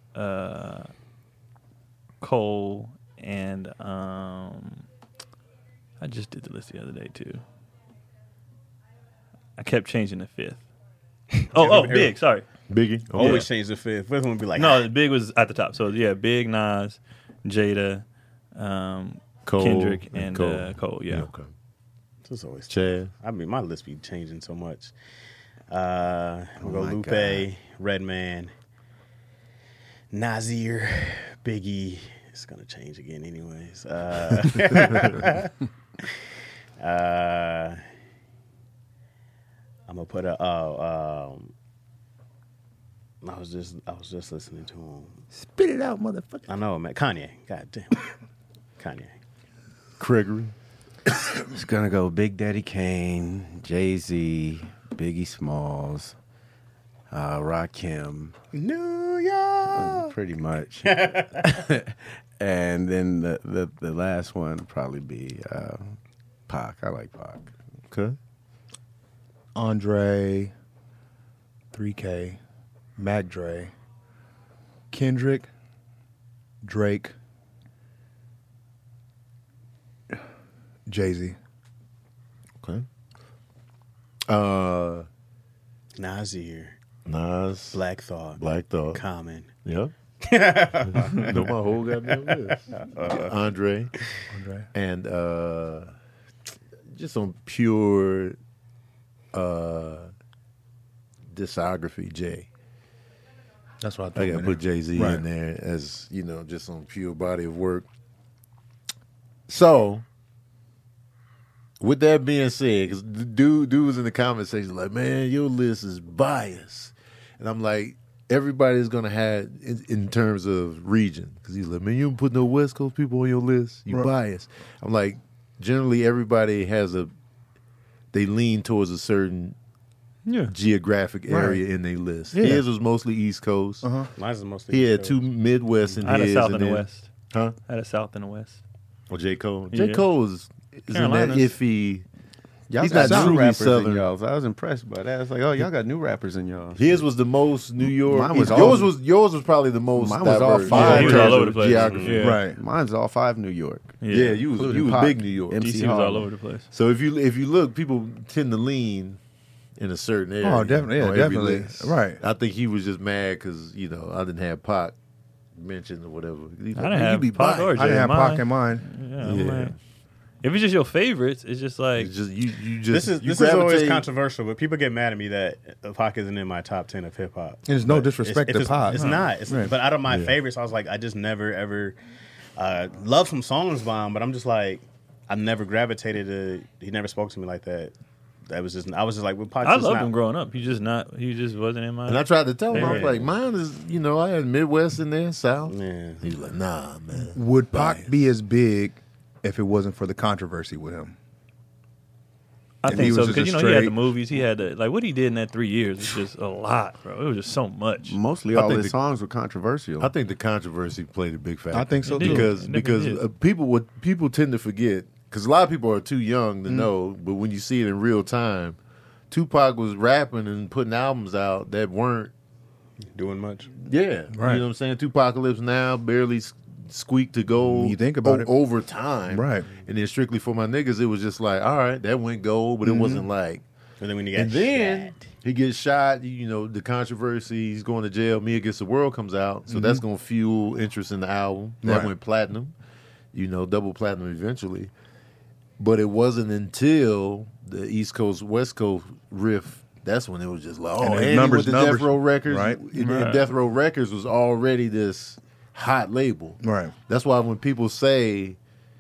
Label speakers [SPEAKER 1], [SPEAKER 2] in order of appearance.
[SPEAKER 1] uh, Cole, and um, I just did the list the other day too. I kept changing the fifth. Oh, oh, big. Sorry,
[SPEAKER 2] Biggie.
[SPEAKER 1] Oh,
[SPEAKER 2] Okay.
[SPEAKER 3] Always change the fifth. Fifth one would be like,
[SPEAKER 1] no, big was at the top. So yeah, big Nas, Jada, um,
[SPEAKER 2] Cole
[SPEAKER 1] Kendrick,
[SPEAKER 2] and
[SPEAKER 1] and,
[SPEAKER 2] Cole.
[SPEAKER 1] Uh, Cole. Yeah,
[SPEAKER 2] Okay.
[SPEAKER 3] This is always
[SPEAKER 2] Chad.
[SPEAKER 3] I mean, my list be changing so much. Uh, we'll
[SPEAKER 2] Oh
[SPEAKER 3] go
[SPEAKER 4] my
[SPEAKER 3] Lupe,
[SPEAKER 4] God.
[SPEAKER 3] Redman, Nazir, Biggie. It's gonna change again, anyways. Uh, uh, I'm gonna put a. Oh, um, I was just I was just listening to him.
[SPEAKER 2] Spit it out, motherfucker.
[SPEAKER 3] I know, man. Kanye. God damn. Kanye.
[SPEAKER 2] Gregory.
[SPEAKER 4] It's gonna go Big Daddy Kane, Jay Z, Biggie Smalls, uh, Rakim, Mm,
[SPEAKER 3] New York.
[SPEAKER 4] pretty much. and then the, the the last one would probably be uh, Pac. I like Pac.
[SPEAKER 2] Okay.
[SPEAKER 5] Andre, 3K, Mac Dre, Kendrick, Drake, Jay Z.
[SPEAKER 2] Okay. Uh,
[SPEAKER 3] Nazir.
[SPEAKER 2] Nas.
[SPEAKER 3] Black Thought.
[SPEAKER 2] Black Thought.
[SPEAKER 3] Common.
[SPEAKER 2] Yep. know my whole goddamn list. Andre
[SPEAKER 5] Andre.
[SPEAKER 2] and uh, just on pure uh, discography, Jay.
[SPEAKER 5] That's what I
[SPEAKER 2] I
[SPEAKER 5] think.
[SPEAKER 2] gotta put Jay Z
[SPEAKER 5] Right.
[SPEAKER 2] in there as you know, just on pure body of work. So, with that being said, because dude, dude was in the comment section like, "Man, your list is biased," and I'm like, everybody's gonna have in, in terms of region because he's like, "Man, you don't put no West Coast people on your list. You biased." I'm like, generally everybody has a, they lean towards a certain.
[SPEAKER 1] Yeah.
[SPEAKER 2] Geographic area in their list. His was mostly East Coast.
[SPEAKER 3] Mine's the most.
[SPEAKER 2] He had two Midwest and
[SPEAKER 1] I had a
[SPEAKER 2] his,
[SPEAKER 1] South and a
[SPEAKER 2] then-
[SPEAKER 1] West.
[SPEAKER 2] huh?
[SPEAKER 1] I had a South and a West.
[SPEAKER 2] Or J Cole. J
[SPEAKER 1] Yeah.
[SPEAKER 2] Cole is, is in that
[SPEAKER 1] Carolinas.
[SPEAKER 2] iffy.
[SPEAKER 4] Y'all
[SPEAKER 2] He's
[SPEAKER 4] got
[SPEAKER 2] not
[SPEAKER 4] new
[SPEAKER 2] truly
[SPEAKER 4] rappers
[SPEAKER 2] Southern.
[SPEAKER 4] in y'all. I was impressed by that. It's like, oh, y'all got new rappers in y'all.
[SPEAKER 2] His was the most New York.
[SPEAKER 4] Mine was
[SPEAKER 2] yours
[SPEAKER 4] all-
[SPEAKER 2] was yours was probably the most.
[SPEAKER 4] Mine was all
[SPEAKER 2] diverse.
[SPEAKER 4] five.
[SPEAKER 2] in
[SPEAKER 4] He was
[SPEAKER 2] terms
[SPEAKER 1] all over
[SPEAKER 2] of
[SPEAKER 1] the place.
[SPEAKER 2] Geography.
[SPEAKER 1] Yeah.
[SPEAKER 5] Right.
[SPEAKER 4] Mine's all five New York.
[SPEAKER 2] Yeah, you was
[SPEAKER 4] Including
[SPEAKER 2] you was
[SPEAKER 4] Pac,
[SPEAKER 2] big New York.
[SPEAKER 4] MC
[SPEAKER 1] DC was
[SPEAKER 4] Harlem.
[SPEAKER 1] all over the place.
[SPEAKER 2] So if you if you look, people tend to lean in a certain area.
[SPEAKER 5] Oh, definitely, yeah,
[SPEAKER 2] on every
[SPEAKER 5] definitely.
[SPEAKER 2] list.
[SPEAKER 5] Right.
[SPEAKER 2] I think he was just mad because you know I didn't have Pac mentioned or whatever. He's
[SPEAKER 1] I
[SPEAKER 2] like, "Man,
[SPEAKER 1] didn't
[SPEAKER 2] you
[SPEAKER 1] have
[SPEAKER 2] be
[SPEAKER 1] Pac
[SPEAKER 2] biased."
[SPEAKER 1] or
[SPEAKER 5] I didn't have
[SPEAKER 1] mine.
[SPEAKER 5] Pac in mine.
[SPEAKER 1] Yeah, I'm
[SPEAKER 2] Yeah.
[SPEAKER 1] like- if it's just your favorites, it's just like
[SPEAKER 2] It's just you. You just
[SPEAKER 3] This is
[SPEAKER 2] you
[SPEAKER 3] this is always
[SPEAKER 2] gravitate-
[SPEAKER 3] controversial, but people get mad at me that uh, Pac isn't in my top ten of hip hop.
[SPEAKER 5] And it's no
[SPEAKER 3] But
[SPEAKER 5] disrespect
[SPEAKER 3] if
[SPEAKER 5] to Pac.
[SPEAKER 3] It's
[SPEAKER 5] Huh.
[SPEAKER 3] not. It's,
[SPEAKER 5] Right.
[SPEAKER 3] But out of my favorites, I was like, I just never ever uh, love some songs by him, but I'm just like, I never gravitated to. He never spoke to me like that. that was just I was just like, well, pot's
[SPEAKER 1] I
[SPEAKER 3] just
[SPEAKER 1] loved
[SPEAKER 3] not-
[SPEAKER 1] him growing up. He just not. He just wasn't in my.
[SPEAKER 2] And I tried to tell him, I was
[SPEAKER 1] Yeah.
[SPEAKER 2] like, mine is, you know, I had Midwest in there, South.
[SPEAKER 3] Yeah.
[SPEAKER 2] He was like, nah, man.
[SPEAKER 5] Would Pac be as big if it wasn't for the controversy with him?
[SPEAKER 1] I
[SPEAKER 5] If he
[SPEAKER 1] think so
[SPEAKER 5] was just
[SPEAKER 1] because
[SPEAKER 5] a
[SPEAKER 1] you know he had the
[SPEAKER 5] straight-
[SPEAKER 1] movies. He had the, like what he did in that three years was just a lot, bro. It was just so much.
[SPEAKER 4] Mostly
[SPEAKER 2] I
[SPEAKER 4] all
[SPEAKER 2] think
[SPEAKER 4] his
[SPEAKER 2] the-
[SPEAKER 4] songs were controversial.
[SPEAKER 2] I think the controversy played a big factor.
[SPEAKER 5] I think so, It did.
[SPEAKER 2] because
[SPEAKER 1] It definitely
[SPEAKER 2] because
[SPEAKER 1] did.
[SPEAKER 2] uh, people would people tend to forget because a lot of people are too young to
[SPEAKER 5] Mm.
[SPEAKER 2] know, but when you see it in real time, Tupac was rapping and putting albums out that weren't
[SPEAKER 3] doing much.
[SPEAKER 2] Yeah,
[SPEAKER 5] Right.
[SPEAKER 2] You know what I'm saying? Tupacalypse now barely s- squeaked to gold.
[SPEAKER 5] You think about it.
[SPEAKER 2] over time,
[SPEAKER 5] Right.
[SPEAKER 2] And then strictly for my niggas, it was just like, all right, that went gold,
[SPEAKER 5] Mm-hmm.
[SPEAKER 2] but it wasn't like.
[SPEAKER 3] And then when you got
[SPEAKER 2] And then
[SPEAKER 3] shot.
[SPEAKER 2] he gets shot. You know the controversy. He's going to jail. Me Against the World comes out, so that's going to fuel interest in the album. That
[SPEAKER 5] Mm-hmm. Right.
[SPEAKER 2] went platinum. You know, double platinum eventually. But it wasn't until the East Coast West Coast riff that's when it was just like oh,
[SPEAKER 5] And
[SPEAKER 2] and,
[SPEAKER 5] the
[SPEAKER 2] numbers,
[SPEAKER 5] numbers,
[SPEAKER 2] with the
[SPEAKER 5] numbers.
[SPEAKER 2] Death Row Records,
[SPEAKER 5] Right.
[SPEAKER 2] And, and Death Row Records was already this hot label,
[SPEAKER 5] Right.
[SPEAKER 2] That's why when people say